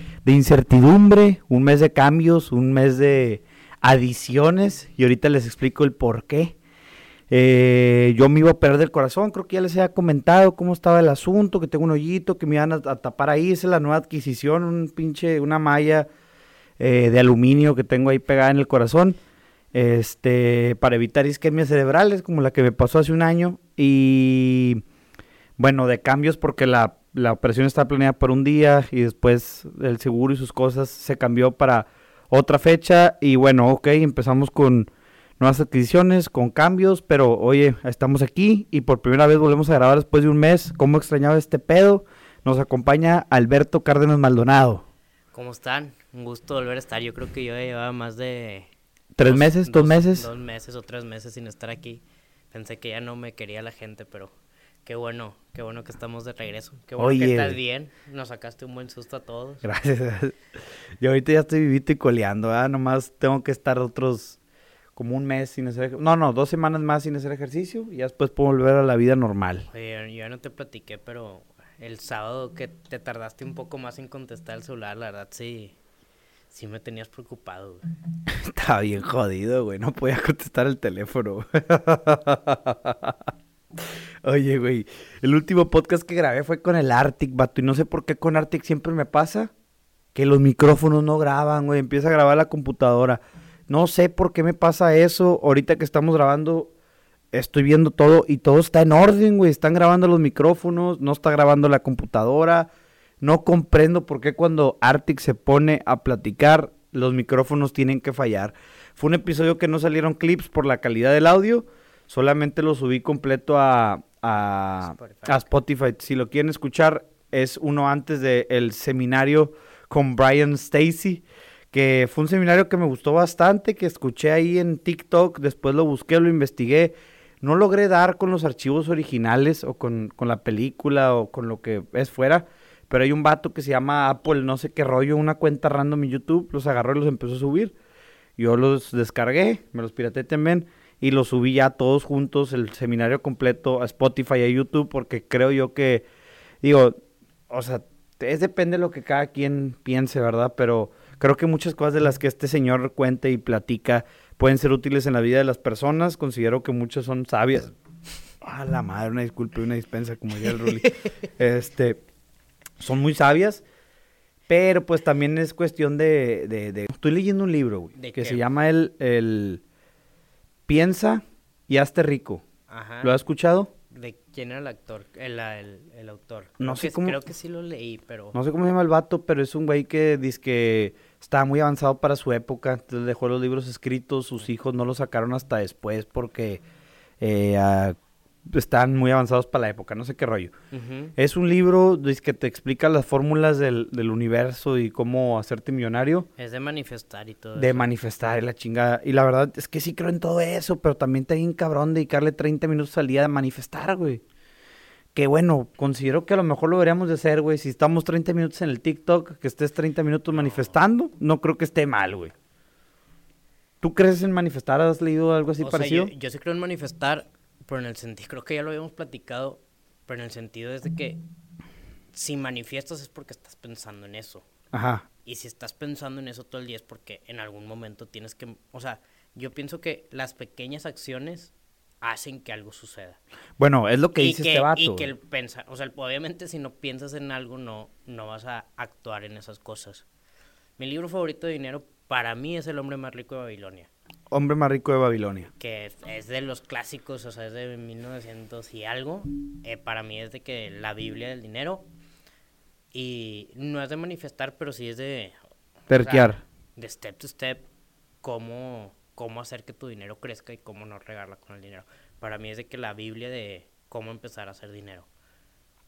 de incertidumbre, un mes de cambios, un mes de adiciones. Y ahorita les explico el por qué. Eh, yo me iba a perder el corazón, creo que ya les había comentado cómo estaba el asunto, que tengo un hoyito, que me iban a, a tapar ahí. Esa es la nueva adquisición, un pinche, una malla eh, de aluminio que tengo ahí pegada en el corazón este, para evitar isquemias cerebrales, como la que me pasó hace un año. Y bueno, de cambios porque la, la operación estaba planeada por un día y después el seguro y sus cosas se cambió para otra fecha. Y bueno, ok, empezamos con nuevas adquisiciones, con cambios, pero oye, estamos aquí y por primera vez volvemos a grabar después de un mes. ¿Cómo extrañaba este pedo? Nos acompaña Alberto Cárdenas Maldonado. ¿Cómo están? Un gusto volver a estar. Yo creo que yo ya llevaba más de ¿Tres meses? ¿Dos, meses? Dos meses o tres meses sin estar aquí. Pensé que ya no me quería la gente, pero qué bueno, qué bueno que estamos de regreso. Qué bueno que estás bien. Nos sacaste un buen susto a todos. Gracias. Yo ahorita ya estoy vivito y coleando, ¿ah? Nomás tengo que estar otros como un mes sin hacer No, no, dos semanas más sin hacer ejercicio y ya después puedo volver a la vida normal. Oye, yo ya no te platiqué, pero el sábado que te tardaste un poco más en contestar el celular, la verdad sí Sí me tenías preocupado, güey. Estaba bien jodido, güey. No podía contestar el teléfono. Oye, güey. El último podcast que grabé fue con el Arctic, vato. Y no sé por qué con Arctic siempre me pasa que los micrófonos no graban, güey. Empieza a grabar la computadora. No sé por qué me pasa eso. Ahorita que estamos grabando, estoy viendo todo y todo está en orden, güey. Están grabando los micrófonos, no está grabando la computadora no comprendo por qué cuando Arctic se pone a platicar, los micrófonos tienen que fallar. Fue un episodio que no salieron clips por la calidad del audio. Solamente lo subí completo a, a, Spotify. Si lo quieren escuchar, es uno antes del seminario con Brian Stacy, que fue un seminario que me gustó bastante, que escuché ahí en TikTok, después lo busqué, lo investigué. No logré dar con los archivos originales o con, con la película o con lo que es fuera pero hay un vato que se llama Apple, no sé qué rollo, una cuenta random en YouTube, los agarró y los empezó a subir. Yo los descargué, me los pirateé también y los subí ya todos juntos, el seminario completo a Spotify y a YouTube, porque creo yo que, digo, o sea, es depende de lo que cada quien piense, ¿verdad? Pero creo que muchas cosas de las que este señor cuenta y platica pueden ser útiles en la vida de las personas. Considero que muchas son sabias. A la madre, una disculpa y una dispensa, como diría el Ruli. este, son muy sabias, pero pues también es cuestión de... de, Estoy leyendo un libro, güey, que se llama el, el Piensa y hazte rico. Ajá. ¿Lo has escuchado? ¿De quién era el actor? El, el, autor. No sé cómo... Creo que sí lo leí, pero... No sé cómo se llama el vato, pero es un güey que dice que estaba muy avanzado para su época. Entonces dejó los libros escritos, sus hijos no los sacaron hasta después porque... Eh, están muy avanzados para la época, no sé qué rollo. Es un libro que te explica las fórmulas del, universo y cómo hacerte millonario. Es de manifestar y todo. De manifestar y la chingada. Y la verdad es que sí creo en todo eso, pero también te hay un cabrón dedicarle 30 minutos al día de manifestar, güey. Que bueno, considero que a lo mejor lo deberíamos de hacer, güey. Si estamos 30 minutos en el TikTok, que estés 30 minutos manifestando, no creo que esté mal, güey. ¿Tú crees en manifestar? ¿Has leído algo así parecido? yo sí creo en manifestar pero en el sentido, creo que ya lo habíamos platicado, pero en el sentido es de que si manifiestas es porque estás pensando en eso. Ajá. Y si estás pensando en eso todo el día es porque en algún momento tienes que, o sea, yo pienso que las pequeñas acciones hacen que algo suceda. Bueno, es lo que dice este vato. Y que el pensar, o sea, obviamente si no piensas en algo no, no vas a actuar en esas cosas. Mi libro favorito de dinero para mí es El hombre más rico de Babilonia. Hombre más rico de Babilonia. Que es de los clásicos, o sea, es de 1900 y algo. Eh, para mí es de que la Biblia del dinero. Y no es de manifestar, pero sí es de... Terquear. de step to step, cómo, cómo hacer que tu dinero crezca y cómo no regarla con el dinero. Para mí es de que la Biblia de cómo empezar a hacer dinero.